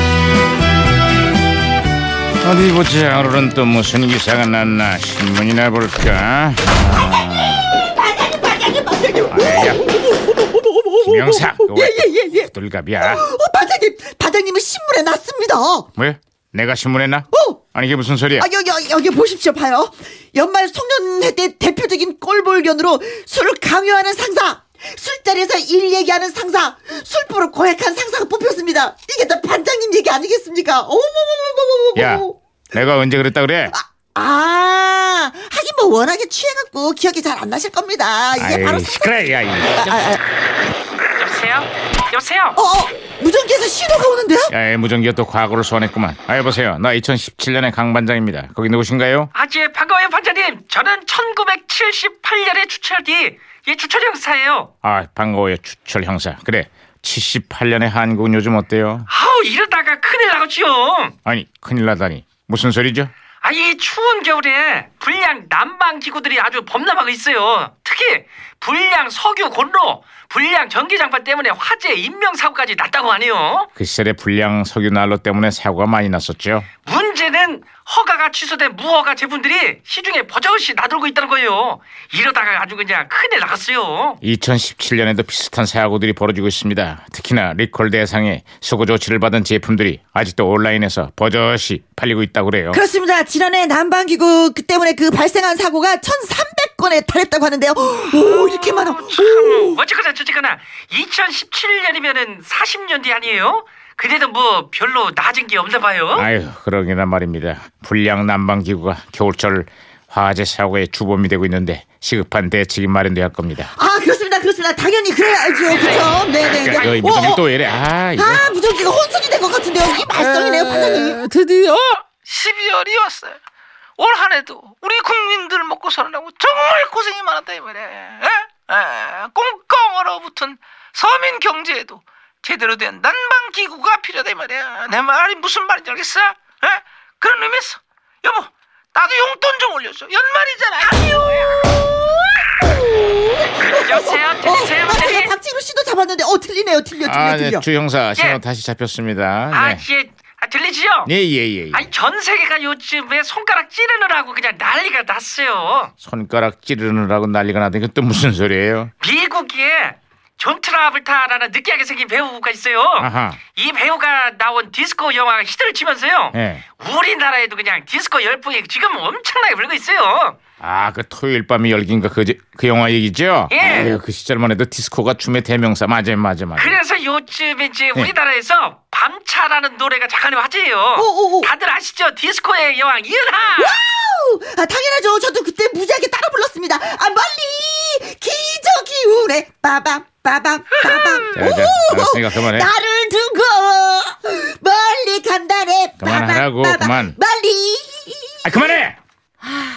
어디 보자 오늘은 또 무슨 기사가 났나 신문이나 볼까 반장님, 반장님, 아야 김영사 예예예 예, 예. 돌갑이야 어, 반장님, 반장님은 신문에 났습니다. 어, 왜? 내가 신문에 나? 아니 이게 무슨 소리야 아 여기 여기, 여기 보십시오, 봐요. 연말 송년회 때 대표적인 꼴불견으로 술을 강요하는 상사, 술자리에서 일 얘기하는 상사, 술부로 고약한 상사가 뽑혔습니다. 이게 다 반장님 얘기 아니겠습니까? 어머머머머머머. 야 내가 언제 그랬다 그래? 아, 하긴 뭐 워낙에 취해갖고 기억이 잘 안 나실 겁니다. 이게 바로 아이 상사. 시끄러 야 이. 아, 아, 아. 여보세요? 여보세요? 어, 어, 무전기에서 신호가 오는데요? 야, 무전기가 또 과거를 소환했구만. 아, 여보세요. 나 2017년의 강반장입니다. 거기 누구신가요? 아, 예, 반가워요, 반장님. 저는 1978년에 주철이, 예, 주철 형사예요. 아, 반가워요. 추철 형사. 그래. 78년의 한국은 요즘 어때요? 아우, 이러다가 큰일 나겠지요. 아니, 큰일 나다니. 무슨 소리죠? 아, 이 추운 겨울에 불량 난방 기구들이 아주 범람하고 있어요. 특히 불량 석유 곤로, 불량 전기장판 때문에 화재 인명사고까지 났다고 하네요. 그 시절에 불량 석유 난로 때문에 사고가 많이 났었죠. 문제는 허가가 취소된 무허가 제품들이 시중에 버젓이 나돌고 있다는 거예요. 이러다가 아주 그냥 큰일 나갔어요. 2017년에도 비슷한 사고들이 벌어지고 있습니다. 특히나 리콜 대상에 수거 조치를 받은 제품들이 아직도 온라인에서 버젓이 팔리고 있다고 그래요. 그렇습니다. 지난해 난방기구 그 때문에 그 발생한 사고가 1,300건에 달했다고 하는데요. 오, 이렇게 많아. 참 어쨌거나 저쨌거나 2017년이면은 40년 뒤 아니에요? 그래도 뭐 별로 낮은 게 없나 봐요. 아유, 그러기나 말입니다. 불량 난방 기구가 겨울철 화재 사고의 주범이 되고 있는데 시급한 대책이 마련돼야 할 겁니다. 아, 그렇습니다. 그렇습니다. 당연히 그래야죠. 그렇죠? 네, 네, 야, 네. 이 무전기 어, 어. 또 이래. 아, 이거. 아, 무전기가 혼선이 된 것 같은데요. 이 말썽이네요, 판장님. 드디어 12월이 왔어요. 올 한해도 우리 국민들 먹고 사느라고 정말 고생이 많았다 이 말이야. 에? 에, 꽁꽁 얼어붙은 서민 경제에도 제대로 된 난방 기구가 필요하다 이 말이야. 내 말이 무슨 말인지 알겠어? 아, 에? 그런 의미에서 여보 나도 용돈 좀 올려줘. 연말이잖아. 여보세요? 들리세요? 네. 어, 맞아요. 반장님? 박진우 씨도 잡았는데, 어, 틀리네요. 틀려, 틀려, 아, 네, 틀려. 주 형사 신호 예. 다시 잡혔습니다. 아, 네. 예. 아, 들리지요? 예, 예, 예. 예. 아니 전 세계가 요즘에 손가락 찌르느라고 그냥 난리가 났어요. 손가락 찌르느라고 난리가 나더니 그또 무슨 소리예요? 미국에 존 트라블타라는 느끼하게 생긴 배우가 있어요. 아하. 이 배우가 나온 디스코 영화가 히트를 치면서요. 예. 우리나라에도 그냥 디스코 열풍이 지금 엄청나게 불고 있어요. 아, 그 토요일 밤이 열긴가 그, 그 영화 얘기죠? 예. 아유, 그 시절만 해도 디스코가 춤의 대명사. 맞아요, 맞아요, 맞아요. 그래서 요즘 이제 예. 우리나라에서 밤차라는 노래가 작가님 화제예요. 오, 오. 다들 아시죠? 디스코의 여왕 이은하. 아우, 아, 당연하죠. 저도 그때 무지하게 따라 불렀습니다. 아, 멀리 기적이 우네. 빠밤, 빠밤, 빠밤. 자, 자, 오! 알았으니까 그만해. 나를 두고 멀리 간다네. 그만하라고, 빠밤, 빠밤. 그만. 멀리. 아, 그만해!